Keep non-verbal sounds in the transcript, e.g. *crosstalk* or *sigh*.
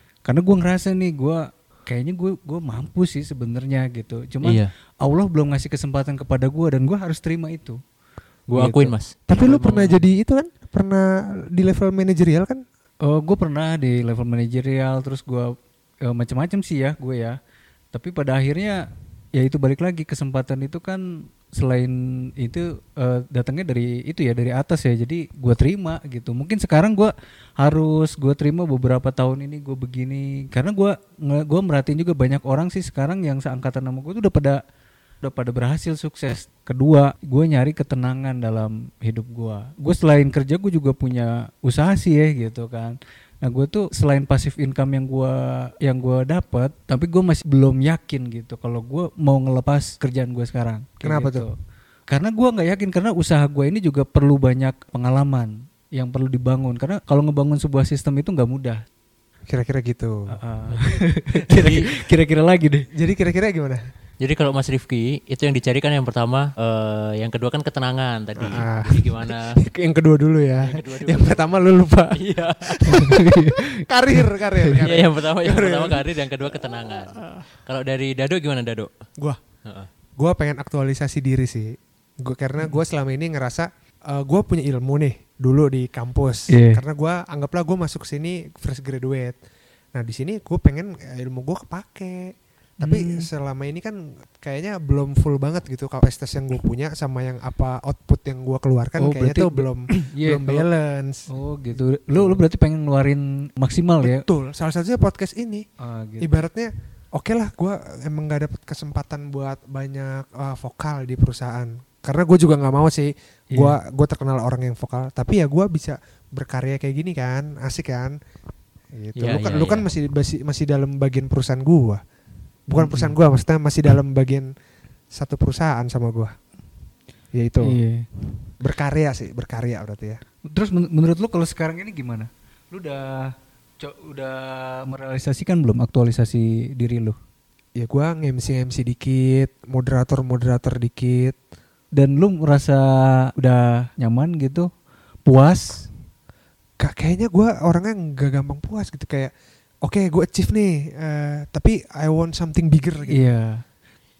Karena gue ngerasa nih gue kayaknya gue gue mampu sih sebenarnya gitu. Cuman Iya. Allah belum ngasih kesempatan kepada gue dan gue harus terima itu. Gue Gitu. akuin mas. Tapi lu pernah jadi itu kan? Pernah di level manajerial kan? Oh, gue pernah di level manajerial, terus gue eh, macam-macam sih ya gue ya. Tapi pada akhirnya ya itu balik lagi kesempatan itu kan selain itu eh, datangnya dari itu ya dari atas ya. Jadi gue terima gitu. Mungkin sekarang gue harus gue terima beberapa tahun ini gue begini karena gue gue merhatiin juga banyak orang sih sekarang yang seangkatan sama gue tuh udah pada udah pada berhasil sukses. Kedua, gue nyari ketenangan dalam hidup gue. Gue selain kerja gue juga punya usaha sih ya gitu kan. Nah gue tuh selain pasif income yang gua yang gua dapat, tapi gue masih belum yakin gitu kalau gue mau ngelepas kerjaan gue sekarang. Kenapa gitu. tuh? Karena gua nggak yakin karena usaha gue ini juga perlu banyak pengalaman yang perlu dibangun. Karena kalau ngebangun sebuah sistem itu nggak mudah. Kira-kira gitu. Kira- *laughs* Kira-kira lagi deh. Jadi kira-kira gimana? Jadi kalau Mas Rifki itu yang dicari kan yang pertama, eh, yang kedua kan ketenangan tadi. Ah. Jadi gimana? *laughs* yang kedua dulu ya. Yang kedua dulu. Yang pertama lu lupa. *laughs* Iya. *laughs* karir, karir, Iya yang pertama yang pertama karir, yang kedua ketenangan. Kalau dari Dado gimana Dado? Gua, Heeh. gua pengen aktualisasi diri sih. Gua karena gua selama ini ngerasa eh, gua punya ilmu nih dulu di kampus. Iya. Karena gua anggaplah gua masuk sini fresh graduate. Nah di sini gue pengen eh, ilmu gua kepake. Tapi Hmm. selama ini kan kayaknya belum full banget gitu kapasitas yang gue punya sama yang apa output yang gua keluarkan Oh, kayaknya tuh be- belum *clears throat* Iya, belum balance. Oh gitu. Lu lu berarti pengen ngeluarin maksimal ya? Betul. Salah satunya podcast ini. Ah, gitu. ibaratnya oke lah gue emang gak dapet kesempatan buat banyak uh, vokal di perusahaan karena gue juga nggak mau sih Iya. gue gue terkenal orang yang vokal tapi ya gue bisa berkarya kayak gini kan asik kan gitu Iya, lu kan iya, lu kan iya. masih masih masih dalam bagian perusahaan gue bukan Mm-mm. perusahaan gue maksudnya masih dalam bagian satu perusahaan sama gue ya itu Iya. berkarya sih berkarya berarti ya Terus men- menurut lu kalau sekarang ini gimana? Lu udah udah merealisasikan belum aktualisasi diri lu? ya gue nge-MC MC dikit moderator moderator dikit Dan lu merasa udah nyaman gitu? Puas? Ka- kayaknya gue orangnya nggak gampang puas gitu kayak oke gue achieve nih eh, tapi I want something bigger gitu Iya.